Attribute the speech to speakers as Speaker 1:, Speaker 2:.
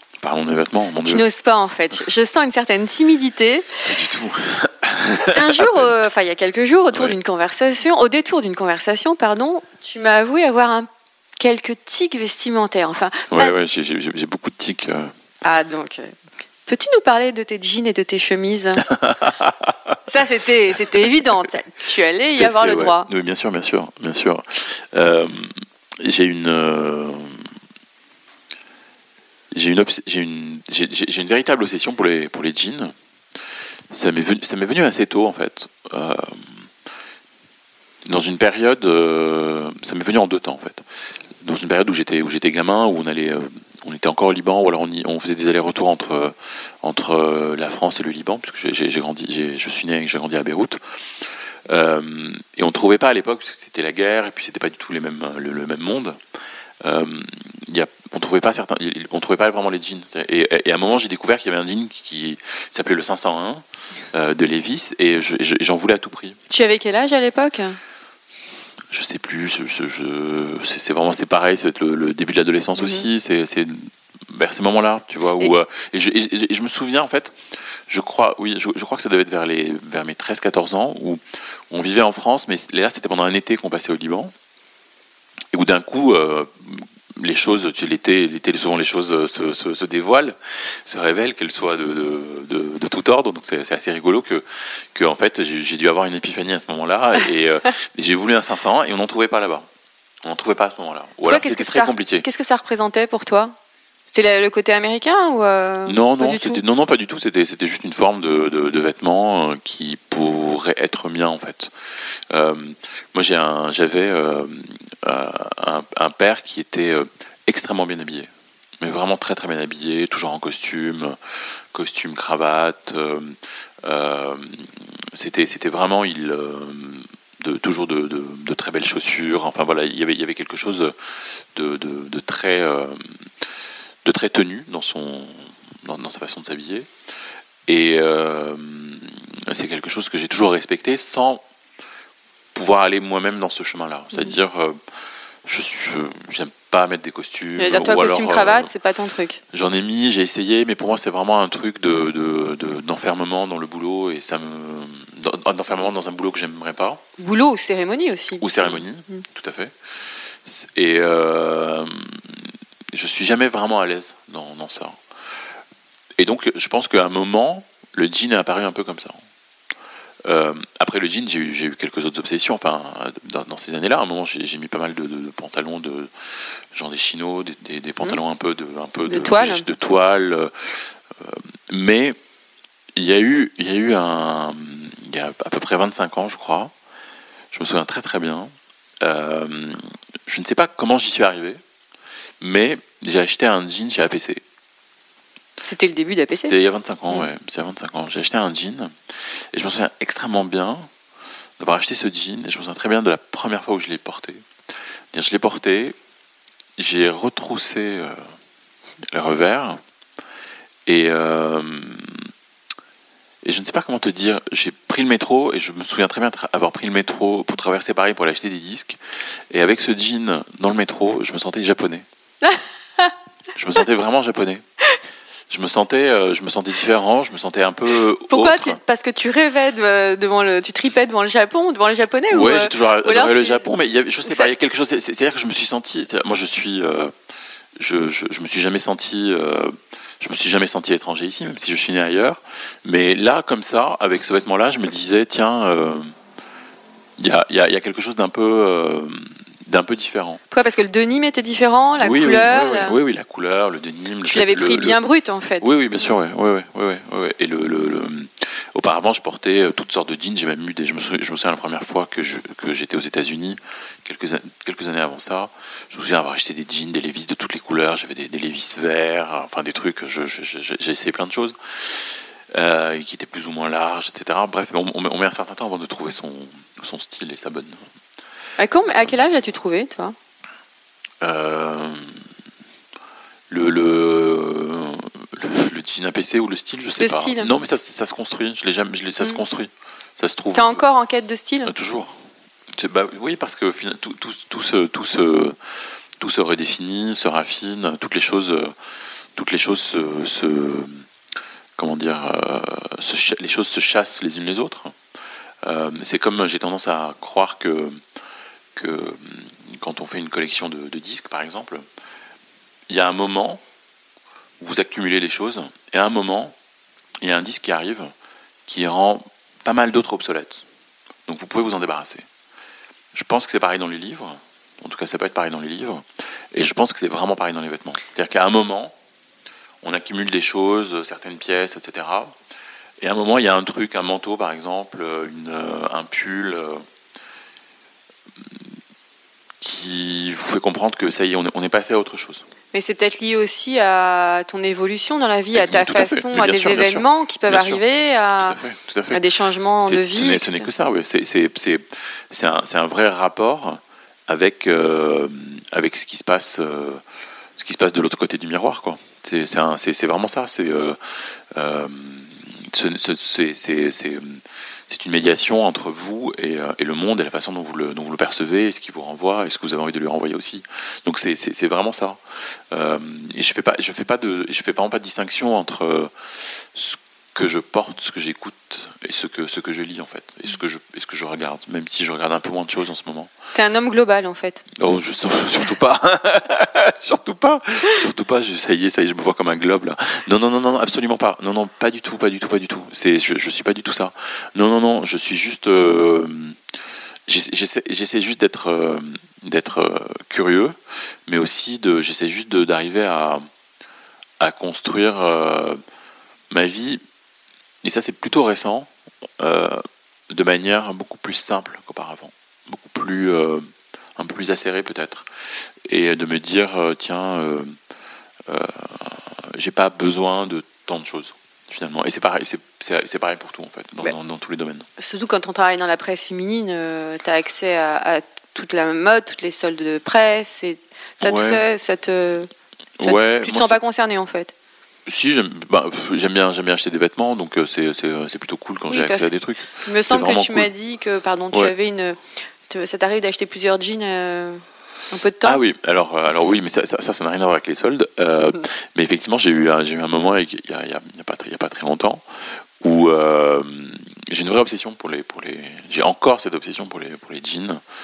Speaker 1: Parlons des vêtements, mon
Speaker 2: Dieu. Tu n'oses pas en fait. Je sens une certaine timidité.
Speaker 1: Pas du tout.
Speaker 2: un jour, enfin il y a quelques jours, autour d'une conversation, au détour d'une conversation, pardon, tu m'as avoué avoir un quelques tics vestimentaires. Enfin,
Speaker 1: ouais, j'ai beaucoup de tics. Euh.
Speaker 2: Ah, donc. Euh, peux-tu nous parler de tes jeans et de tes chemises Ça, c'était, c'était évident. Tu allais y avoir le droit.
Speaker 1: Oui, bien sûr, bien sûr, bien sûr. Euh, j'ai une, j'ai une, j'ai une, j'ai une véritable obsession pour les, pour les jeans. Ça m'est venu, ça m'est venu assez tôt en fait. dans une période, ça m'est venu en deux temps en fait dans une période où j'étais où j'étais gamin, où on allait, euh, on était encore au Liban, ou alors on, faisait des allers-retours entre entre euh, la France et le Liban, puisque j'ai grandi, je suis né, j'ai grandi à Beyrouth. Euh, et on trouvait pas à l'époque, parce que c'était la guerre, et puis c'était pas du tout les mêmes, le, même monde. Euh, on trouvait pas certains, on trouvait pas vraiment les jeans. Et, et à un moment, j'ai découvert qu'il y avait un jean qui, s'appelait le 501 de Levis, et j'en voulais à tout prix.
Speaker 2: Tu avais quel âge à l'époque?
Speaker 1: Je sais plus, c'est vraiment c'est pareil, c'est le, le, début de l'adolescence mhm. aussi, c'est vers ces moments-là, tu vois, où, et, euh, je, me souviens en fait, je crois, oui, je, crois que ça devait être vers, les, vers mes 13-14 ans, où on vivait en France, mais là c'était pendant un été qu'on passait au Liban, et où d'un coup, euh, les choses, l'été, l'été souvent les choses se, se, dévoilent, se révèlent, qu'elles soient de, de, de, tout ordre. Donc c'est assez rigolo que, que en fait j'ai dû avoir une épiphanie à ce moment-là et, euh, j'ai voulu un 500 et on n'en trouvait pas là-bas. On n'en trouvait pas à ce moment-là. Ou alors c'était très compliqué.
Speaker 2: Qu'est-ce que ça représentait pour toi? C'était le côté américain ou euh,
Speaker 1: non, non, non, non, pas du tout. C'était, c'était juste une forme de, euh, qui pourrait être mien en fait. moi, j'ai un, j'avais un, un, père qui était extrêmement bien habillé, mais vraiment très très bien habillé, toujours en costume, costume, cravate. Euh, euh, c'était, c'était vraiment il, euh, de, toujours de, de, très belles chaussures. Enfin voilà, il y avait, il y avait quelque chose de, de très, de très tenu dans, son, dans, sa façon de s'habiller. Et c'est quelque chose que j'ai toujours respecté sans pouvoir aller moi-même dans ce chemin-là. C'est-à-dire, je j'aime pas mettre des costumes.
Speaker 2: toi, costume cravate, c'est pas ton truc.
Speaker 1: J'en ai mis, j'ai essayé, mais pour moi c'est vraiment un truc de, d'enfermement dans le boulot et ça me d'enfermement dans un boulot que j'aimerais pas.
Speaker 2: Boulot ou cérémonie aussi.
Speaker 1: Ou cérémonie, mm. tout à fait. Et euh, je suis jamais vraiment à l'aise dans, dans ça. Et donc je pense qu'à un moment, le jean est apparu un peu comme ça. Euh, après le jean, j'ai eu, eu, quelques autres obsessions. Enfin, dans, ces années-là, à un moment, j'ai mis pas mal de, pantalons de genre des chinos, des, des, pantalons mmh. un peu de, un peu
Speaker 2: de, toile.
Speaker 1: De, toile euh, mais il y a eu, il y a eu un, il y a à peu près 25 ans, je crois. Je me souviens très très bien. Euh, je ne sais pas comment j'y suis arrivé, mais j'ai acheté un jean chez APC.
Speaker 2: C'était le début d'APC
Speaker 1: C'était il y a 25 ans, mm. ouais. C'était il y a 25 ans. J'ai acheté un jean et je me souviens extrêmement bien d'avoir acheté ce jean et je me souviens très bien de la première fois où je l'ai porté. Je l'ai porté, j'ai retroussé euh, le revers et, euh, et je ne sais pas comment te dire. J'ai pris le métro et je me souviens très bien avoir pris le métro pour traverser Paris pour aller acheter des disques. Et avec ce jean dans le métro, je me sentais japonais. je me sentais vraiment japonais. Je me sentais, euh, je me sentais différent, je me sentais un peu.
Speaker 2: Pourquoi
Speaker 1: autre.
Speaker 2: tu- Parce que tu rêvais de- devant le, tu tripais devant le Japon, devant les Japonais ou
Speaker 1: Ouais,
Speaker 2: euh,
Speaker 1: j'ai toujours adoré le
Speaker 2: tu-
Speaker 1: Japon, mais il y je sais pas, il y a quelque chose. c'est- C'est-à-dire que je me suis senti. Moi, je suis. euh, je, je, je me suis jamais senti. euh, je me suis jamais senti étranger ici, même si je suis né ailleurs. Mais là, comme ça, avec ce vêtement-là, je me disais, tiens, euh, il y, a, y a- y a quelque chose d'un peu, d'un peu différent.
Speaker 2: Pourquoi? Parce que le denim était différent, la
Speaker 1: oui, oui,
Speaker 2: couleur.
Speaker 1: oui, oui,
Speaker 2: la-
Speaker 1: oui, oui, la couleur, le denim.
Speaker 2: Tu l'avais pris
Speaker 1: le-
Speaker 2: bien brut en fait.
Speaker 1: Oui, oui, bien sûr, ouais, ouais, ouais. Et le, le- auparavant, je portais euh, toutes sortes de jeans. J'ai même eu des. Je me souviens, je me souviens la première fois que je- que j'étais aux États-Unis, quelques, quelques années avant ça. Je me souviens avoir acheté des jeans, des Levi's de toutes les couleurs. J'avais des, des Levi's verts, enfin des trucs. J'ai essayé plein de choses euh, qui étaient plus ou moins larges, etc. Bref, on, on met- on met un certain temps avant de trouver son, son style et sa bonne.
Speaker 2: À, quand- à quel âge l'as-tu trouvé, toi?
Speaker 1: Euh, le, le, le, jean APC ou le style, je sais
Speaker 2: Le
Speaker 1: pas.
Speaker 2: style.
Speaker 1: Non, mais ça, ça se construit. Je l'ai jamais, je ça se
Speaker 2: Mm.
Speaker 1: construit. Ça se trouve.
Speaker 2: T'es encore en quête de style?
Speaker 1: Euh, Toujours. Bah, oui, parce que tout, tout, tout, se, tout, se, tout se redéfinit, se raffine, toutes les choses, toutes les choses se, se- comment dire, euh, se les choses se chassent les unes les autres. Euh, c'est comme j'ai tendance à croire que, hum, quand on fait une collection de, disques, par exemple, il y a un moment où vous accumulez les choses, et à un moment, il y a un disque qui arrive qui rend pas mal d'autres obsolètes. Donc vous pouvez vous en débarrasser. Je pense que c'est pareil dans les livres. En tout cas, ça peut être pareil dans les livres. Et je pense que c'est vraiment pareil dans les vêtements. C'est-à-dire qu'à un moment, on accumule des choses, certaines pièces, etc. Et à un moment, il y a un truc, un manteau par exemple, euh, un pull, euh, qui vous fait comprendre que ça y est, on est, passé à autre chose.
Speaker 2: Mais c'est peut-être lié aussi à ton évolution dans la vie, à ta
Speaker 1: à
Speaker 2: façon, à des
Speaker 1: sûr,
Speaker 2: événements qui peuvent
Speaker 1: Bien
Speaker 2: arriver,
Speaker 1: Tout
Speaker 2: à,
Speaker 1: à fait. Tout à fait.
Speaker 2: à des changements de vie.
Speaker 1: Ce n'est que ça, oui. C'est- un, un vrai rapport avec, euh, avec ce qui se passe, euh, ce qui se passe de l'autre côté du miroir, quoi. C'est vraiment ça. C'est euh, c'est- une médiation entre vous et, euh, le monde et la façon dont vous le, percevez, ce qui vous renvoie et ce que vous avez envie de lui renvoyer aussi. Donc c'est- vraiment ça. Euh, et je fais pas, je fais pas de, vraiment de distinction entre euh, ce que je porte, ce que j'écoute et ce que, ce que je lis en fait, et ce que je, et ce que je regarde, même si je regarde un peu moins de choses en ce moment.
Speaker 2: T'es un homme global en fait.
Speaker 1: Oh, juste, surtout pas, surtout pas, surtout pas. je- ça y est, ça y est, je me vois comme un globe là. Non, non, non, non, absolument pas. Non, non, pas du tout, pas du tout, pas du tout. C'est, je, je suis pas du tout ça. Non, non, non, je suis juste, euh, j'essaie, juste d'être, euh, d'être euh, curieux, mais aussi de, j'essaie juste d'arriver à, à construire euh, ma vie. Et ça, c'est plutôt récent, euh, de manière beaucoup plus simple qu'auparavant, beaucoup plus euh, un peu plus acéré peut-être, et de me dire euh, tiens, euh, j'ai pas besoin de tant de choses finalement. Et c'est pareil, c'est, pareil pour tout en fait, dans,
Speaker 2: Ouais.
Speaker 1: dans- dans tous les domaines.
Speaker 2: Surtout quand on travaille dans la presse féminine, tu as accès à, à toute la mode, toutes les soldes de presse. Et ça, tout ça, ça te. ça-
Speaker 1: Ouais,
Speaker 2: tu te
Speaker 1: moi,
Speaker 2: sens pas concerné en fait.
Speaker 1: Si j'aime, bah, bien, j'aime bien acheter des vêtements, donc euh, c'est, c'est, plutôt cool quand
Speaker 2: Oui,
Speaker 1: j'ai accès à des trucs.
Speaker 2: Il me semble que tu
Speaker 1: cool.
Speaker 2: m'as dit que pardon, tu
Speaker 1: Ouais.
Speaker 2: avais une. Ça t'arrive d'acheter plusieurs jeans euh, un peu de temps?
Speaker 1: Ah oui, alors, euh, alors oui, mais ça, ça, n'a rien à voir avec les soldes. Euh,
Speaker 2: Mm.
Speaker 1: Mais effectivement, j'ai eu, j'ai eu un moment, il n'y a, il y a- il y a pas très- il y a pas très longtemps, où euh, j'ai une vraie obsession pour les, pour les. J'ai encore cette obsession pour les, pour les jeans,